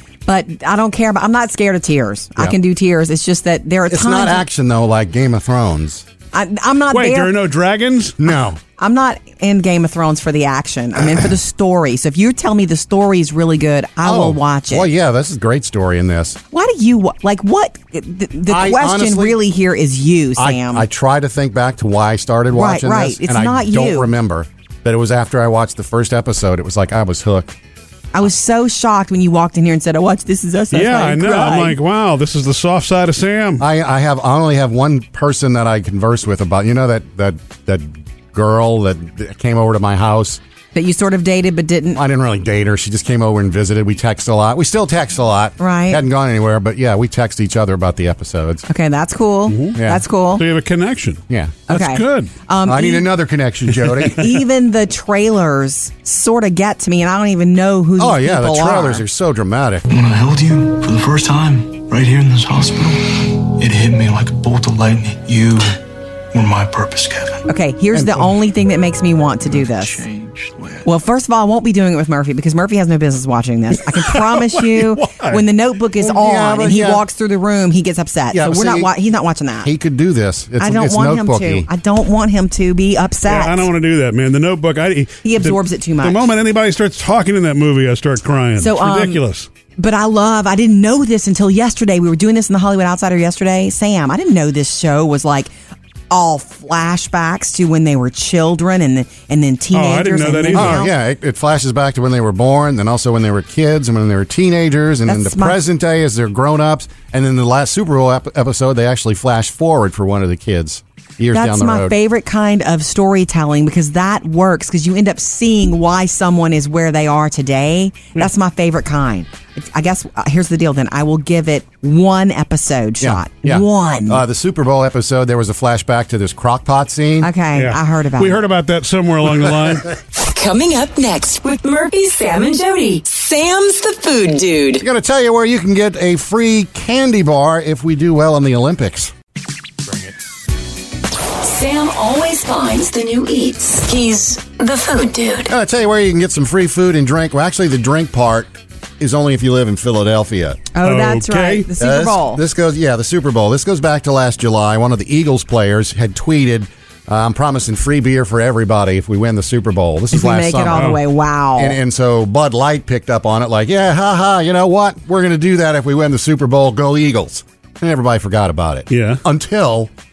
But I don't care about I'm not scared of tears. I Yeah. can do tears. It's just that there are It's times not action though, like Game of Thrones. I, I'm not Wait, there. there are no dragons? No, I'm not in Game of Thrones for the action. I'm in for the story. So if you tell me the story is really good, I Oh, will watch it. Well, yeah, this is a great story in this. Why do you wa- like what? The, the I question honestly- really here is you, I- Sam. I, try to think back to why I started Right, watching right. this, It's and not I don't you. remember that it was after I watched the first episode. It was like I was hooked. I was so shocked when you walked in here and said, "Oh, watch This Is Us." last yeah, night," I and know. I'm cried. like, wow, this is the soft side of Sam. I, I have I only have one person that I converse with about. You know that that that girl that came over to my house. That you sort of dated but didn't. I didn't really date her. She just came over and visited. We text a lot. We still text a lot. Right. Hadn't gone anywhere, but yeah, we text each other about the episodes. okay, that's cool. Mm-hmm. Yeah. That's cool. So you have a connection. Yeah. Okay. That's good. Um, I need e- another connection, Jody. even the trailers sort of get to me, and I don't even know who. oh these yeah, the people trailers are. are so dramatic. When I held you for the first time, right here in this hospital, it hit me like a bolt of lightning. You were my purpose, Kevin. Okay, here's the only thing that makes me want to do this. Well, first of all, I won't be doing it with Murphy because Murphy has no business watching this. I can promise you, when the notebook is Well, yeah, on but and he yeah. walks through the room, he gets upset. Yeah, so but we're not. see, Wa- he's not watching that. He could do this. It's, I don't it's want him notebooky. to. I don't want him to be upset. Yeah, I don't want to do that, man. The Notebook. I, He absorbs the- it too The much. moment anybody starts talking in that movie, I start crying. So, it's um, ridiculous. But I love, I didn't know this until yesterday. We were doing this in the Hollywood Outsider yesterday. Sam, I didn't know this show was like all flashbacks to when they were children and then, and then teenagers. and then now. Oh, yeah. It, it flashes back to when they were born, then also when they were kids and when they were teenagers, and then That's the my- present day as they're grown ups. And then the last Super Bowl ep- episode, they actually flash forward for one of the kids years That's down the my road. favorite kind of storytelling because that works because you end up seeing why someone is where they are today. That's my favorite kind. It's- I guess uh, here's the deal then. I will give it one episode shot. One. Uh, the Super Bowl episode, there was a flashback to this crockpot scene. Okay, Yeah. I heard about We it. heard about that somewhere along the line. Coming up next with Murphy, Sam, and Jody. Sam's the food dude. I'm going to tell you where you can get a free candy bar if we do well in the Olympics. Sam always finds the new eats. He's the food dude. I'll tell you where you can get some free food and drink. Well, actually, the drink part is only if you live in Philadelphia. Oh, that's Okay. right. The Super Uh, this- Bowl. This goes, yeah, the Super Bowl. This goes back to last July. One of the Eagles players had tweeted, uh, "I'm promising free beer for everybody if we win the Super Bowl." This If is we last make summer. it all the way, wow. And, and so Bud Light picked up on it, like, "Yeah, ha ha, you know what? We're going to do that if we win the Super Bowl. Go Eagles!" And everybody forgot about it. Yeah. until